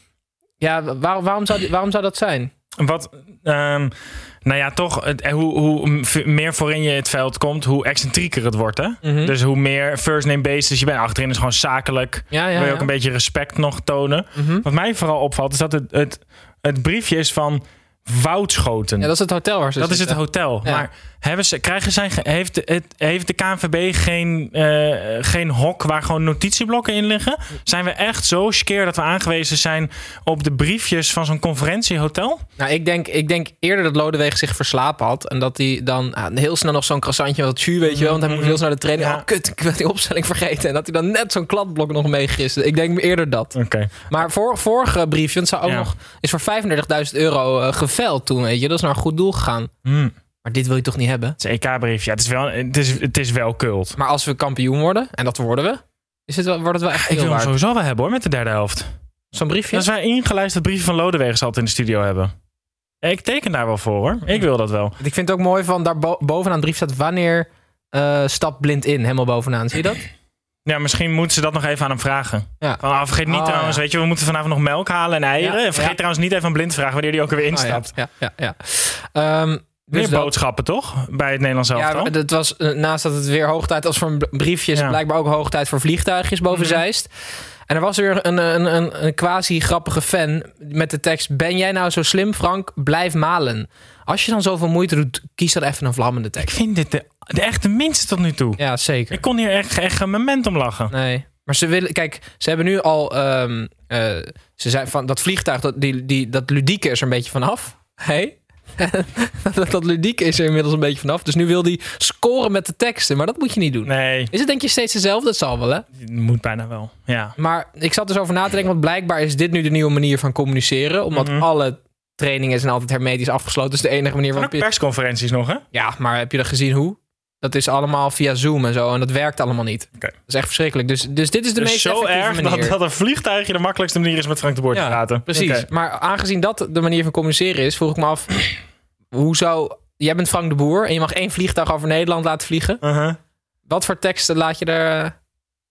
Ja, waar- waarom, zou, die- waarom zou dat zijn? Wat, ehm, nou ja, toch, het, eh, hoe, hoe meer voorin je het veld komt, hoe excentrieker het wordt. Hè? Mhm. Dus hoe meer first name basis je bent. Achterin is gewoon zakelijk. Ja, ja, wil je ja. ook een beetje respect nog tonen. Mhm. Wat mij vooral opvalt, is dat het, het, het briefje is van Woudschoten. Ja, dat is het hotel waar ze dat is het hotel. Ja. Maar hebben ze, krijgen zij, heeft, het, heeft de KNVB geen, eh, geen hok waar gewoon notitieblokken in liggen? Zijn we echt zo skeer dat we aangewezen zijn op de briefjes van zo'n conferentiehotel? Nou, ik denk, ik denk eerder dat Lodewegen zich verslapen had. En dat hij dan ah, heel snel nog zo'n croissantje had. Tju, weet je wel. Want hij moest heel snel naar de training. Ja. Oh, kut, ik ben die opstelling vergeten. En dat hij dan net zo'n kladblok nog meegiste. Ik denk eerder dat. Oké. Maar voor, vorige briefje, zou ook Ja. nog, is voor 35.000 euro eh, geveld toen, weet je. Dat is naar een goed doel gegaan. Hmm. Maar dit wil je toch niet hebben? Het is EK-brief. Ja, het is wel, het is, het is wel cult. Maar als we kampioen worden, en dat worden we, is het wel, wordt het wel echt Ik heel wil hem waard. sowieso wel hebben hoor, met de derde helft. Zo'n briefje? Als wij ingelijsterd briefje van Lodewegen altijd in de studio hebben. Ik teken daar wel voor hoor. Ik wil dat wel. Ik vind het ook mooi van, daar bo- bovenaan de brief staat wanneer eh stapt blind in, helemaal bovenaan. Zie je dat? Ja, misschien moeten ze dat nog even aan hem vragen. Ja. Van, ah, vergeet niet Oh, trouwens, ja. weet je, we moeten vanavond nog melk halen en eieren. Ja, En vergeet ja. trouwens niet even aan blind te vragen wanneer hij ook weer Oh, ja, instapt. ja, ja. ja. Ehm, Meer dus dat- boodschappen toch? Bij het Nederlands elftal? Ja, het was eh, naast dat het weer hoog tijd was voor een briefje, is het Ja. blijkbaar ook hoog tijd voor vliegtuigjes boven Mhm. Zeist. En er was weer een, een, een, een quasi grappige fan met de tekst: Ben jij nou zo slim, Frank? Blijf malen. Als je dan zoveel moeite doet, kies dan even een vlammende Ik tekst. vind dit de, de echte minste tot nu toe. Ja, zeker. Ik kon hier echt, echt een moment om lachen. Nee. Maar ze willen, kijk, ze hebben nu al, ehm, eh, ze zijn van dat vliegtuig, dat, die, die, dat ludieke is er een beetje vanaf. Hey? dat, dat ludieke is er inmiddels een beetje vanaf. Dus nu wil hij scoren met de teksten, maar dat moet je niet doen. Nee, Is het denk je steeds dezelfde? Dat zal wel, hè? moet bijna wel. Ja. Maar ik zat dus over na te denken, want blijkbaar is dit nu de nieuwe manier van communiceren. Omdat Mhm. alle trainingen zijn altijd hermetisch afgesloten. Dus de enige manier waarop je... persconferenties nog, hè? Ja, maar heb je er gezien hoe? Dat is allemaal via Zoom en zo. En dat werkt allemaal niet. Dat is echt verschrikkelijk. Dus, dus dit is de Dus meest zo erg dat, dat een vliegtuigje de makkelijkste manier is met Frank de Boer te Ja, praten. Precies. Maar aangezien dat de manier van communiceren is, vroeg ik me af... hoe zou... Jij bent Frank de Boer en je mag één vliegtuig over Nederland laten vliegen. Uh-huh. Wat voor teksten laat je er...